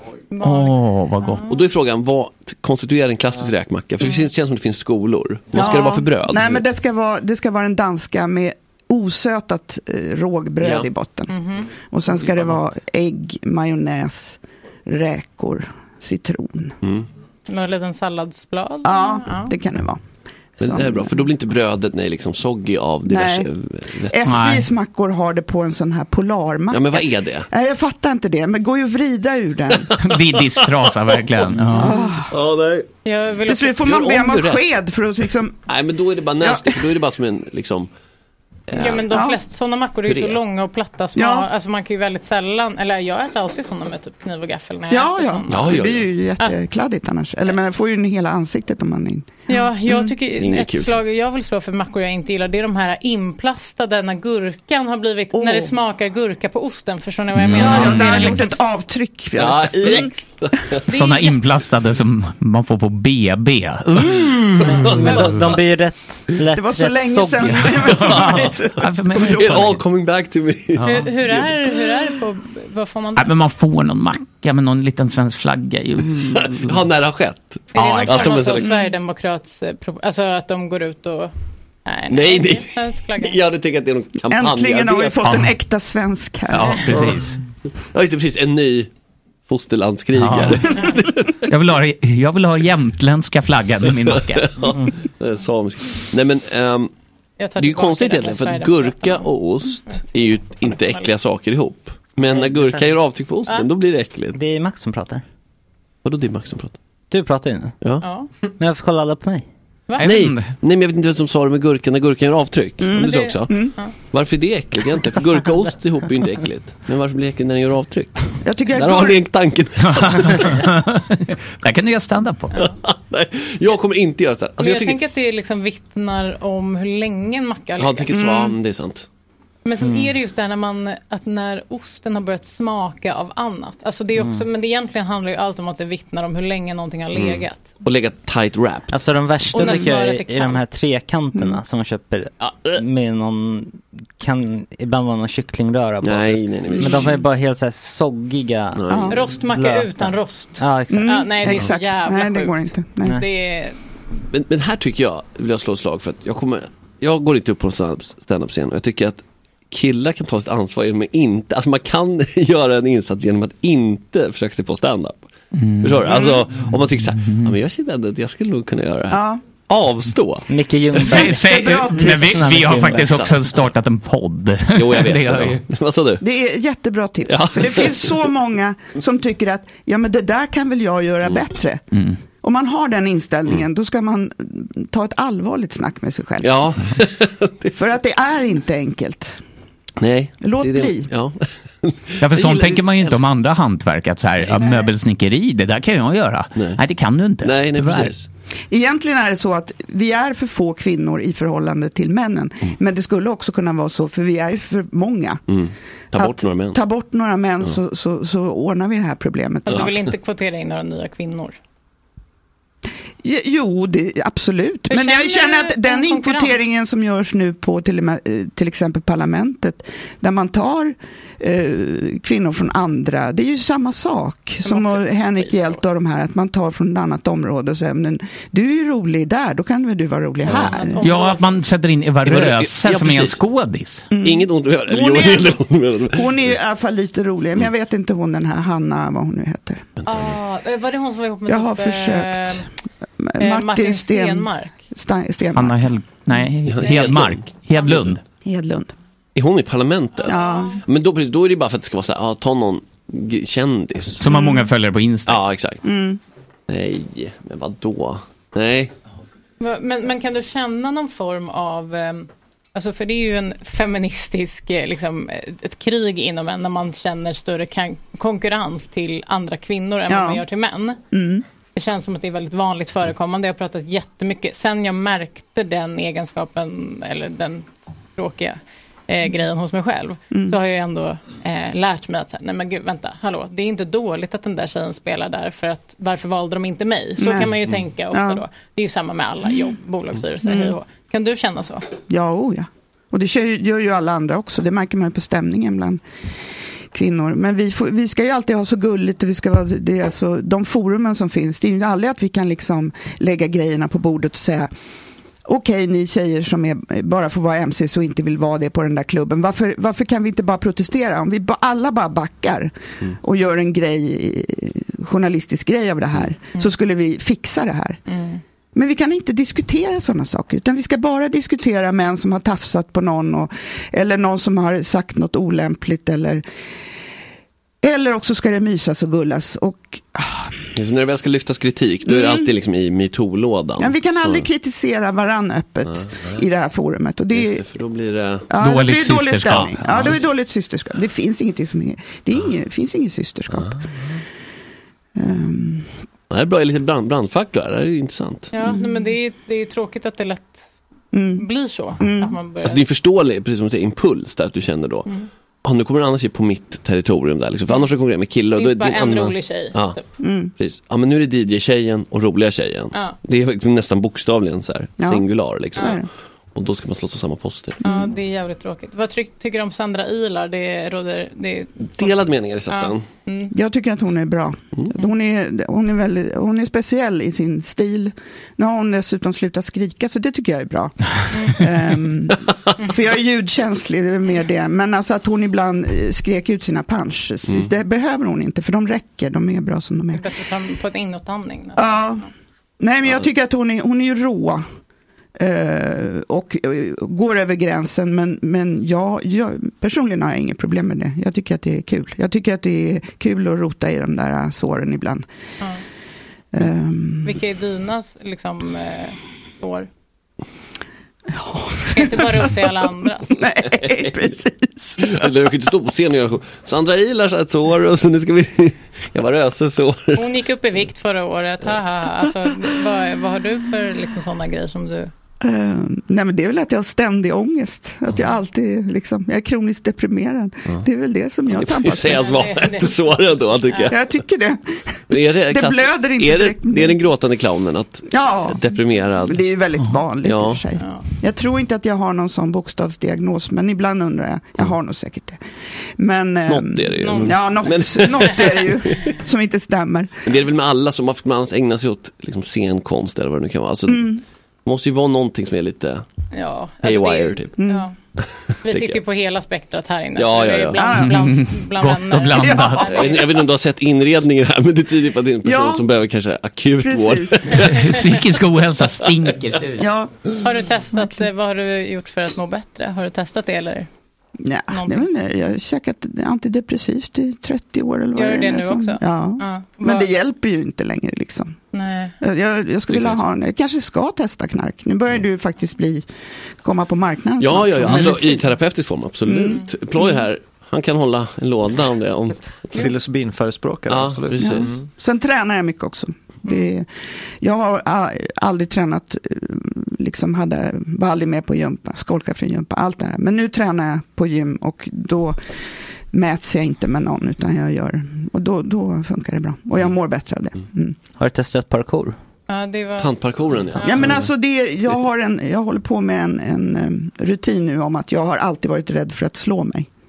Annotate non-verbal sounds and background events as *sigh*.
Åh, vad gott. Och då är frågan, vad konstituerar en klassisk räkmacka? För det finns, känns som att det finns skolor. Vad ska det vara för bröd? Mm. Nej, men det ska vara, det ska vara den danska med osötat eh, rågbröd Ja. i botten. Och sen ska det vara ägg, majonnäs, räkor, citron. Mm. Med en liten salladsblad? Ja, det kan det vara. Men det här är Som- bra, för då blir inte brödet nej, liksom soggy av diverse Mm. Nej. eh, rätter. SJs mackor har det på en sån här polarmacka. Ja, men vad är det? Nej, jag fattar inte det, men går ju att vrida ur *laughs* den. *laughs* Det är disktrasa verkligen. Ja. Ja, nej. Till slut får man be om en sked för att liksom... Nej, men då är det bara nasty, för då är det bara som en liksom... eh, Ja, men de flesta sådana mackor är ju så Puré. långa och platta. Små. Ja. Alltså man kan ju väldigt sällan, eller jag äter alltid sådana med typ kniv och gaffel. När jag Ja, äter ja. såna. Det blir ju jättekladdigt annars. Eller men jag får ju en hela ansiktet om man... in- Ja, Mm. jag tycker Inget ett kul. slag jag vill slå för mackor jag inte gillar, det är de här inplastade när gurkan har blivit, när det smakar gurka på osten. Förstår ni vad jag Mm. menar? Ja, ja, Det är det har liksom- Ett avtryck. för jag Ja, visste. i- Sådana inplastade som man får på BB. *laughs* Mm. Men de, de blir ju rätt lätt Det var så rätt länge soggy. sedan. Ja, för mig är det- It all coming back to me. hur, hur är hur är Mm. det på, vad får man Nej, men man får någon macka med någon liten svensk flagga i. *laughs* Ja, när det Mm. har skett. Är det något exakt. Mm. som Som alltså, en- Sverigedemokrats, eh, pro- alltså att de går ut och... Nej, Nej, det är det- en svensk flagga. Jag hade tänkt att det är någon kampanj. Äntligen har vi fått en äkta svensk här. Ja, just det, precis. En ny fosterlandskrigare. Jag vill, ha, jag vill ha jämtländska flaggan i min macka. *laughs* Mm. Ja, det är samisk. Nej men, ehm, Jag det tar är ju tillbaka konstigt den egentligen för att Sverigedemokraterna. gurka och ost Mm. är ju inte äckliga saker ihop. Men när gurka gör avtryck på osten, då blir det äckligt. Det är Max som pratar. Vadå det är Max som pratar? Du pratar ju nu. Ja. Men varför kollar alla på mig? Va? Nej, nej men jag vet inte vem som sa det med gurkan när gurkan gör avtryck. Mm. Men Men det det- också. mm. Varför är det äckligt egentligen? För gurka och ost ihop är ju inte äckligt. Men varför blir det äckligt när den gör avtryck? Jag tycker Där har ni en tanke. *laughs* Där kan du göra stand-up på. *laughs* Nej, jag kommer inte göra så här. Men Alltså, jag, jag tycker... tänker att det liksom vittnar om hur länge en macka har Ja, jag tänker legat. svam, det är sant. Men sen är det just det här när man, att när osten har börjat smaka av annat. Alltså det är också, Mm. Men det egentligen handlar ju allt om att det vittnar om hur länge någonting har Mm. legat. Och lägga tight wrap. Alltså de Och värsta när tycker jag smöret är, är är de här trekanterna Mm. som man köper med någon, kan ibland vara någon kycklingröra på. Nej, nej, nej, men- men de är bara helt så här soggiga. Ja. Mm. Rostmacka lötar. utan rost. Ja, exakt. Mm, Ja, nej, det är så Exakt. jävla Nej, det sjukt. går inte. Nej. Det är, Men, men här tycker jag, vill jag slå ett slag för att jag kommer, jag går inte upp på en standup-scen och jag tycker att killar kan ta sitt ansvar genom att inte, alltså man kan *laughs* göra en insats genom att inte försöka sig på standup. Mm. Förstår du? Alltså om man tycker så här, ja men jag känner ändå att jag skulle nog kunna göra det här. Ja. Avstå. Mycket Ljungberg. Säg, säg, eh, men vi, vi har faktiskt också startat en podd. Jo, jag *laughs* vet. Det har vi. *laughs* Vad sa du? Det är jättebra tips. Ja. För det finns så många som tycker att ja, men det där kan väl jag göra bättre. Mm. Om man har den inställningen, då ska man mm, ta ett allvarligt snack med sig själv. *laughs* Ja. För att det är inte enkelt. Nej. Låt Det är det- bli. Ja. Ja, för sånt gillar- tänker man ju inte om andra hantverk. Att så här, ja, möbelsnickeri, det där kan jag göra. Nej, det kan du inte. Nej, nej precis. Egentligen är det så att vi är för få kvinnor i förhållande till männen. Men det skulle också kunna vara så, för vi är ju för många. Mm. Ta bort Att några män. Ta bort några män Ja. så, så, så ordnar vi det här problemet Fast du snart. vill inte kvotera in några nya kvinnor. Jo, det, absolut. Hur Men jag känner känner du att den om konkurrens? inkvoteringen som görs nu på till, och med, eh, till exempel parlamentet, där man tar eh, kvinnor från andra, det är ju samma sak som och Henrik Hjelt och de här, att man tar från ett annat område och säger, men du är ju rolig där, då kan väl du vara rolig här. Ja, att man sätter in Eva Eva Rö- Röse ja, som är en precis. skådis. Mm. Inget ont att göra. Hon jo, är- det är är... Hon är ju i alla fall lite rolig, men jag vet inte hon den här Hanna, vad hon nu heter. Ah, eh, var det hon som var ihop med Jag har typ, eh, försökt. eh, Martin, Sten- Stenmark? Sten- Stenmark. Anna Hel... Nej, Hedmark. Hedlund. Hedlund. Är hon i parlamentet? Ja. Men då, precis, då är det bara för att det ska vara så här, ja, ta någon g- kändis. Som har många följare på Insta. Ja, exakt. Mm. Nej, men vadå? Nej. Va- Men, men kan du känna någon form av, ehm, alltså för det är ju en feministisk, eh, liksom, eh, ett krig inom en när man känner större kan- konkurrens till andra kvinnor än Ja. vad man gör till män. Mm. Det känns som att det är väldigt vanligt förekommande. Jag har pratat jättemycket, sen jag märkte den egenskapen, eller den tråkiga eh, grejen hos mig själv, Mm. så har jag ändå eh, lärt mig att, så här, nej men gud, vänta, hallå, det är inte dåligt att den där tjejen spelar där, för att varför valde de inte mig? Så Nej. kan man ju Mm. tänka ofta Ja. då. Det är ju samma med alla jobb, bolagsstyrelser, Mm. hej och hå. Kan du känna så? Ja, oh ja. Och det kör ju- gör ju alla andra också. Det märker man ju på stämningen bland kvinnor. Men vi, får, vi ska ju alltid ha så gulligt och vi ska vara, det är så, de forumen som finns, det är ju aldrig att vi kan liksom lägga grejerna på bordet och säga Okej, ni tjejer som är, bara får vara MCs och inte vill vara det på den där klubben. Varför, varför kan vi inte bara protestera? Om vi ba, alla bara backar och gör en grej, eh, journalistisk grej av det här, så skulle vi fixa det här. Men vi kan inte diskutera sådana saker, utan vi ska bara diskutera män som har tafsat på någon, och, eller någon som har sagt något olämpligt, eller, eller också ska det mysas och gullas. Och, Så när det väl ska lyftas kritik, då är det Mm. alltid liksom i metoo-lådan. ja, vi kan Så- aldrig kritisera varann öppet Nej, i det här forumet. Och det, Just är- det, för då blir det... ja, det blir dålig stämning. Ja, det är dåligt systerskap. Det finns ingenting som är, det är ingen, finns inget systerskap. Ehm, Det här är bra, lite brand, brandfackla, det här är intressant. Ja, Mm. nej, men det är, det är tråkigt att det lätt blir så. Att Mm. man börjar... Alltså det är en förståelig, precis som du säger, impuls där att du känner då. Mm. Ah, nu kommer en annan tjej på mitt territorium där liksom. För annars har jag konkurrerat med killar. och Finns då bara är en en annan- rolig tjej, Ja, typ. Mm. precis. Ja, men nu är det DJ-tjejen och roliga tjejen. Ja. Det är faktiskt nästan bokstavligen så här, Ja. singular liksom. Så är det. Och då ska man slåss av samma poster. Ja, det är jävligt tråkigt. Vad ty- tycker du om Sandra Ilar? Det råder... Det... Delad mening i Ja. *laughs* Mm. Jag tycker att hon är bra. Hon, är, hon, är väldigt, hon är speciell i sin stil. Nu har hon dessutom slutat skrika, så det tycker jag är *laughs* bra. Ehm, för jag är ljudkänslig, det är mer det. Men alltså att hon ibland eh, skrek ut sina punches, Mm. det behöver hon inte, för de räcker, de är bra som de är. Bättre att ta på en inåtandning. då. Ja. Nej, men jag tycker att hon är, hon är ju rå. eh, och eh, går över gränsen, men, men jag, jag, personligen har jag inget problem med det. Jag tycker att det är kul. Jag tycker att det är kul att rota i de där eh, såren ibland. Ja. Ehm, Vilka är dina liksom, eh, sår? Ska inte bara upp till alla andras. *laughs* Nej, precis. Eller jag kan inte stå på scen och göra Sandra Ilars ett sår och så nu ska vi... *laughs* Jag var Röse sår. Hon gick upp i vikt förra året. Haha. Alltså, vad, vad har du för liksom, sådana grejer som du... ehm, nej, men det är väl att jag har ständig ångest. Att jag alltid liksom, jag är kroniskt deprimerad. Ja. Det är väl det som jag Det får ju tampas sägas vara ett sår ändå, tycker jag. Jag tycker det. Men Är det, Det blöder inte är det, direkt. det är den gråtande clownen, att Ja. deprimerad. Men det är ju väldigt vanligt i Ja. och för sig. Jag tror inte att jag har någon sån bokstavsdiagnos, men ibland undrar jag. Jag har nog säkert det. Men, ehm, Något är det ju. Någon. Ja, något, *laughs* Men- något är det ju som inte stämmer. Men det är det väl med alla som, varför ska man annars ägna sig åt liksom, scenkonst eller vad det nu kan vara. Alltså, Mm. Det måste ju vara någonting som är lite Ja, alltså det är- haywire typ. Mm. Ja. Vi Tycker sitter ju på hela spektrat här inne. Ja, så det ja, är ja. Ah, Bland, bland, Mm. bland vänner. Ja. Jag, vet- jag vet inte om du har sett inredningen här, men det tyder på att det är en person Ja. som behöver kanske akut Precis. vård. *laughs* Psykisk ohälsa stinker studion. Ja. Har du testat, eh, vad har du gjort för att må bättre? Har du testat det eller? Ja, det är väl, jag har käkat antidepressivt i 30 år eller vad Gör du det det är nu som- också? Ja. Ja. Men Vad- det hjälper ju inte längre liksom. Nej. Jag, jag jag skulle Det vilja är klart. ha en, jag kanske ska testa knark. Nu börjar du faktiskt bli, komma på marknaden Mm. Ja, snart. ja, Alltså, ja. Men- Mm. Alltså, I terapeutisk form, absolut. Ploy här Han kan hålla en låda om det. Om... *laughs* Psilocybinförespråkare, ja, absolut. Precis. Mm. Sen tränar jag mycket också. Mm. Det, jag har a- aldrig tränat, eh, liksom hade, var aldrig med på gympa, skolka från gympa, allt det här. Men nu tränar jag på gym och då mäts jag inte med någon utan jag gör, och då, då funkar det bra. Och jag mår bättre av det. Mm. Har du testat parkour? Ja, det var... Tantparkouren ja. men alltså det, jag, har en, jag håller på med en, en eh, rutin nu om att jag har alltid varit rädd för att slå mig.